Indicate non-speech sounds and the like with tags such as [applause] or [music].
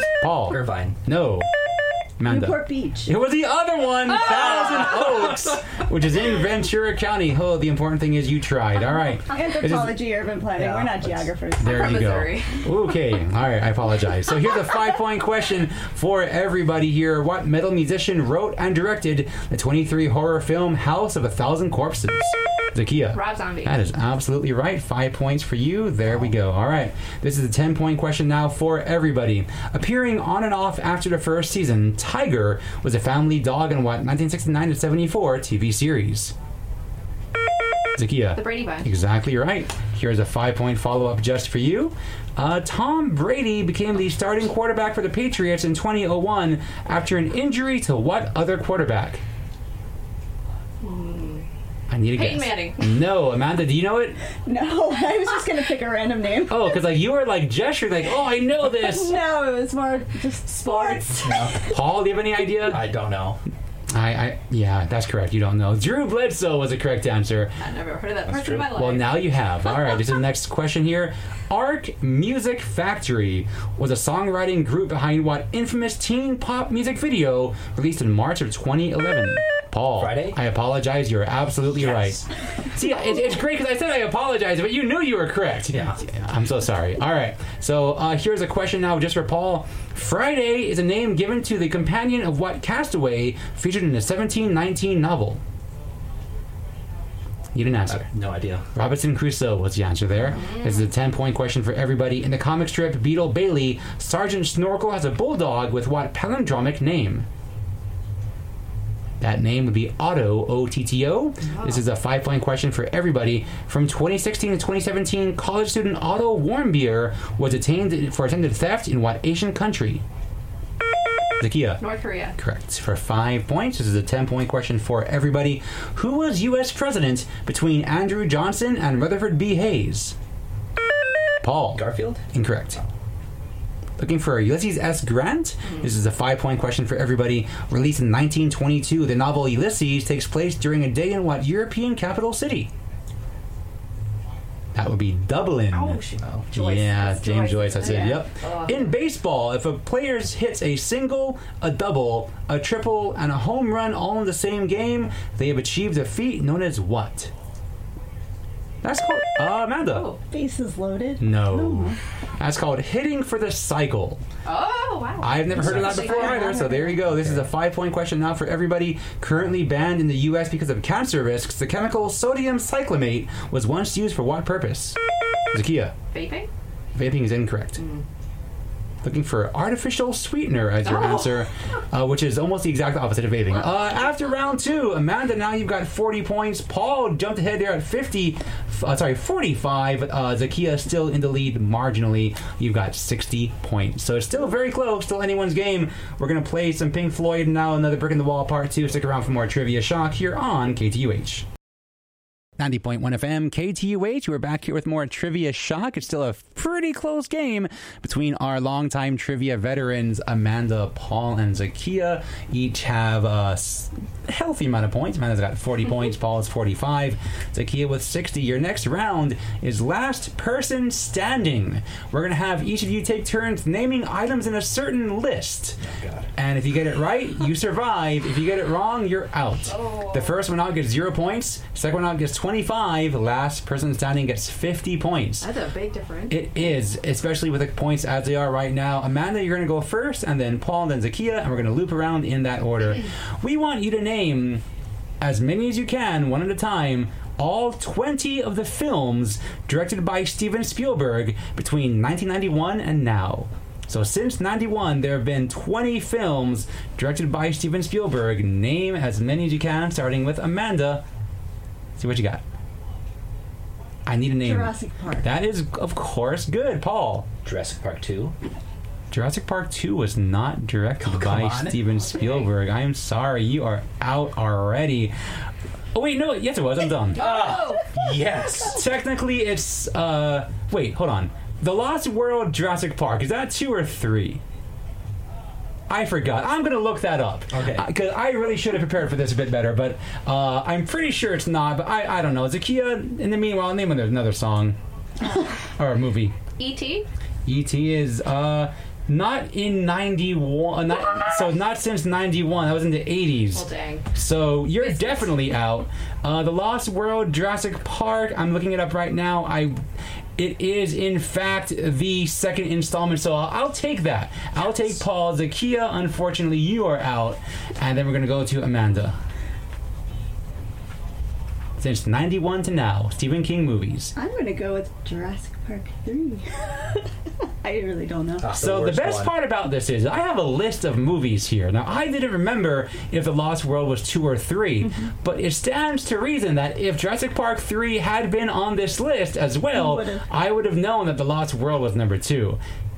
Paul. Irvine. No. Amanda. Newport Beach. Ah! It was the other one, Thousand Oaks, which is in Ventura County. Oh, the important thing is you tried. All right. Anthropology, urban planning. Yeah, We're not it's- geographers. [laughs] There from you go. Missouri. Okay, all right, I apologize. So here's a five point question for everybody here. What metal musician wrote and directed the 23 horror film House of a Thousand Corpses? Zakia. Rob Zombie. That is absolutely right. Five points for you. There we go. All right. This is a 10 point question now for everybody. Appearing on and off after the first season, Tiger was a family dog in what 1969 to 74 TV series? The Zakia. Brady Bunch. Exactly right. Here's a five point follow up just for you. Uh, Tom Brady became the starting quarterback for the Patriots in 2001 after an injury to what other quarterback? I need a Peyton guess. Manning. No, Amanda, do you know it? No, I was just gonna pick a [laughs] random name. Oh, because like you were like gesturing, like, oh, I know [laughs] this. No, it was more just sports. Paul, do you have any idea? I don't know. I, I, yeah, that's correct. You don't know. Drew Bledsoe was the correct answer. I've never heard of that person in my life. Well, now you have. All right, this is [laughs] the next question here. Arc Music Factory was a songwriting group behind what infamous teen pop music video released in March of 2011? Paul. Friday? I apologize. You're absolutely Yes. right. See, it, it's great because I said I apologize, but you knew you were correct. Yeah. I'm so sorry. All right. So uh, here's a question now just for Paul. Friday is a name given to the companion of what castaway featured in the 1719 novel? You didn't answer. No idea. Robinson Crusoe was the answer there. This is a 10 point question for everybody. In the comic strip Beetle Bailey, Sergeant Snorkel has a bulldog with what palindromic name? That name would be Otto, O T T O. This is a five point question for everybody. From 2016 to 2017, college student Otto Warmbier was detained for attempted theft in what Asian country? Zakia. North Korea. Correct. For five points, this is a 10 point question for everybody. Who was U.S. president between Andrew Johnson and Rutherford B. Hayes? Paul. Garfield? Incorrect. Looking for Ulysses S. Grant? Hmm. This is a five point question for everybody. Released in 1922, the novel Ulysses takes place during a day in what European capital city? That would be Dublin. Oh, she- oh, Joyce. Yeah, That's James Joyce, Joyce. that's it. Yeah. Yep. Oh. In baseball, if a player hits a single, a double, a triple, and a home run all in the same game, they have achieved a feat known as what? That's called uh, Amanda. Oh. Face is loaded. Hmm. No. That's called hitting for the cycle. Oh, wow. I've never heard of that before either, so there you go. This is a five point question now for everybody. Currently banned in the US because of cancer risks, the chemical sodium cyclamate was once used for what purpose? Zakia, Vaping? vaping is incorrect. Looking for artificial sweetener as your Oh. answer, uh, which is almost the exact opposite of vaping. Uh, after round two, Amanda, now you've got 40 points. Paul jumped ahead there at 50, f- uh, sorry, 45. Uh, Zakia still in the lead marginally. You've got 60 points. So it's still very close, still anyone's game. We're going to play some Pink Floyd now, another Brick in the Wall part two. Stick around for more Trivia Shock here on KTUH. 90.1 FM, KTUH. We're back here with more Trivia Shock. It's still a pretty close game between our longtime trivia veterans, Amanda, Paul, and Zakia. Each have a s- healthy amount of points. Amanda's got 40 points, Paul is 45, Zakia with 60. Your next round is Last Person Standing. We're going to have each of you take turns naming items in a certain list. God. And if you get it right, you survive. If you get it wrong, you're out. The first one out gets zero points. Second one out gets 25. Last person standing gets 50 points. That's a big difference. It is, especially with the points as they are right now. Amanda, you're going to go first, and then Paul, then Zakia, and we're going to loop around in that order. We want you to name as many as you can, one at a time, all 20 of the films directed by Steven Spielberg between 1991 and now. So since 91, there have been 20 films directed by Steven Spielberg. Name as many as you can, starting with Amanda. See what you got. I need a name. Jurassic Park. That is, of course, good, Paul. Jurassic Park 2? Jurassic Park 2 was not directed by Oh, on. Steven Spielberg. I am sorry, you are out already. Oh, wait, no, yes, it was. I'm dumb. oh, Yes! Technically, it's. uh Wait, hold on. The Lost World Jurassic Park. Is that two or three? I forgot. I'm going to look that up. Okay. Because I really should have prepared for this a bit better, but uh, I'm pretty sure it's not, but I, I don't know. Zakia, in the meanwhile, name another song or a movie. E.T.? ET E is uh not in 91 uh, not, so not since 91 that was in the 80s Well, dang. so you're This is- definitely out. Uh, the Lost World, Jurassic Park. I'm looking it up right now. I. It is in fact the second installment, so I'll, I'll take that. I'll take Paul Zakia. Unfortunately, you are out, and then we're gonna go to Amanda. since 91 to now, Stephen King movies. I'm gonna go with Jurassic Park three. [laughs] I really don't know. Ah, So the worst best one. part about this is I have a list of movies here. Now I didn't remember if The Lost World was two or 3 but it stands to reason that if Jurassic Park three had been on this list as well, You would've. I would have known that The Lost World was number two.